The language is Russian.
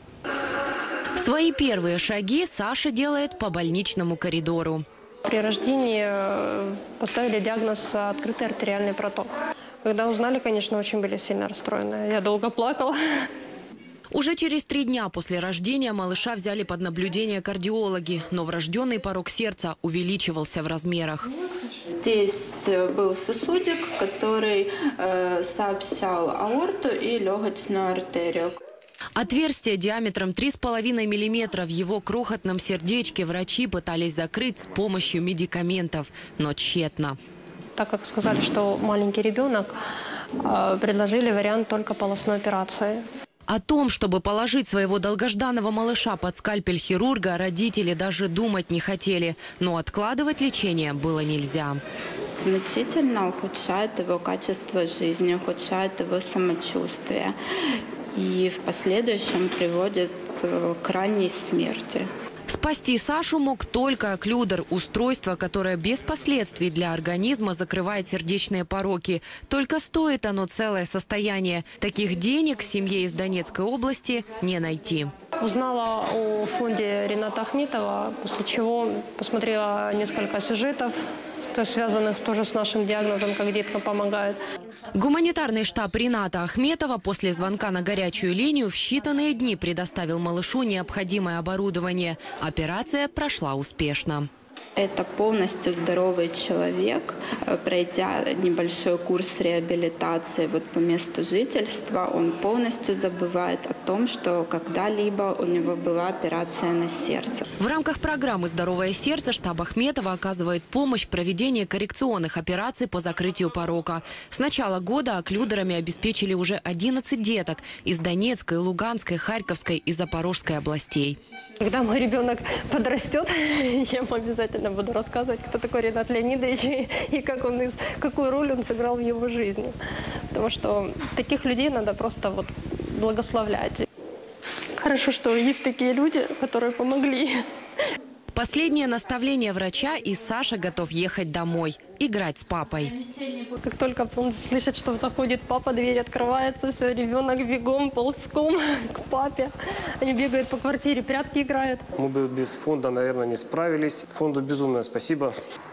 Свои первые шаги Саша делает по больничному коридору. При рождении э, поставили диагноз открытый артериальный проток. Когда узнали, конечно, очень были сильно расстроены. Я долго плакала. Уже через три дня после рождения малыша взяли под наблюдение кардиологи, но врожденный порог сердца увеличивался в размерах. Здесь э, был сосудик, который э, сообщал аорту и легочную артерию. Отверстие диаметром 3,5 миллиметра в его крохотном сердечке врачи пытались закрыть с помощью медикаментов, но тщетно. Так как сказали, что маленький ребенок, э, предложили вариант только полостной операции. О том, чтобы положить своего долгожданного малыша под скальпель хирурга, родители даже думать не хотели. Но откладывать лечение было нельзя. Значительно ухудшает его качество жизни, ухудшает его самочувствие и в последующем приводит э, к ранней смерти. Спасти Сашу мог только оклюдер – устройство, которое без последствий для организма закрывает сердечные пороки. Только стоит оно целое состояние. Таких денег семье из Донецкой области не найти. Узнала о фонде Рената Ахметова, после чего посмотрела несколько сюжетов, связанных тоже с нашим диагнозом, как детка помогает. Гуманитарный штаб Рената Ахметова после звонка на горячую линию в считанные дни предоставил малышу необходимое оборудование. Операция прошла успешно. Это полностью здоровый человек, э, пройдя небольшой курс реабилитации вот по месту жительства, он полностью забывает о том, что когда-либо у него была операция на сердце. В рамках программы «Здоровое сердце» штаб Ахметова оказывает помощь в проведении коррекционных операций по закрытию порока. С начала года оклюдерами обеспечили уже 11 деток из Донецкой, Луганской, Харьковской и Запорожской областей. Когда мой ребенок подрастет, я ему обязательно буду рассказывать, кто такой Ренат Леонидович и, и как он, какую роль он сыграл в его жизни. Потому что таких людей надо просто вот благословлять. Хорошо, что есть такие люди, которые помогли. Последнее наставление врача и Саша готов ехать домой, играть с папой. Как только он слышит, что заходит папа, дверь открывается, все, ребенок бегом, ползком к папе. Они бегают по квартире, прятки играют. Мы бы без фонда, наверное, не справились. Фонду безумное спасибо.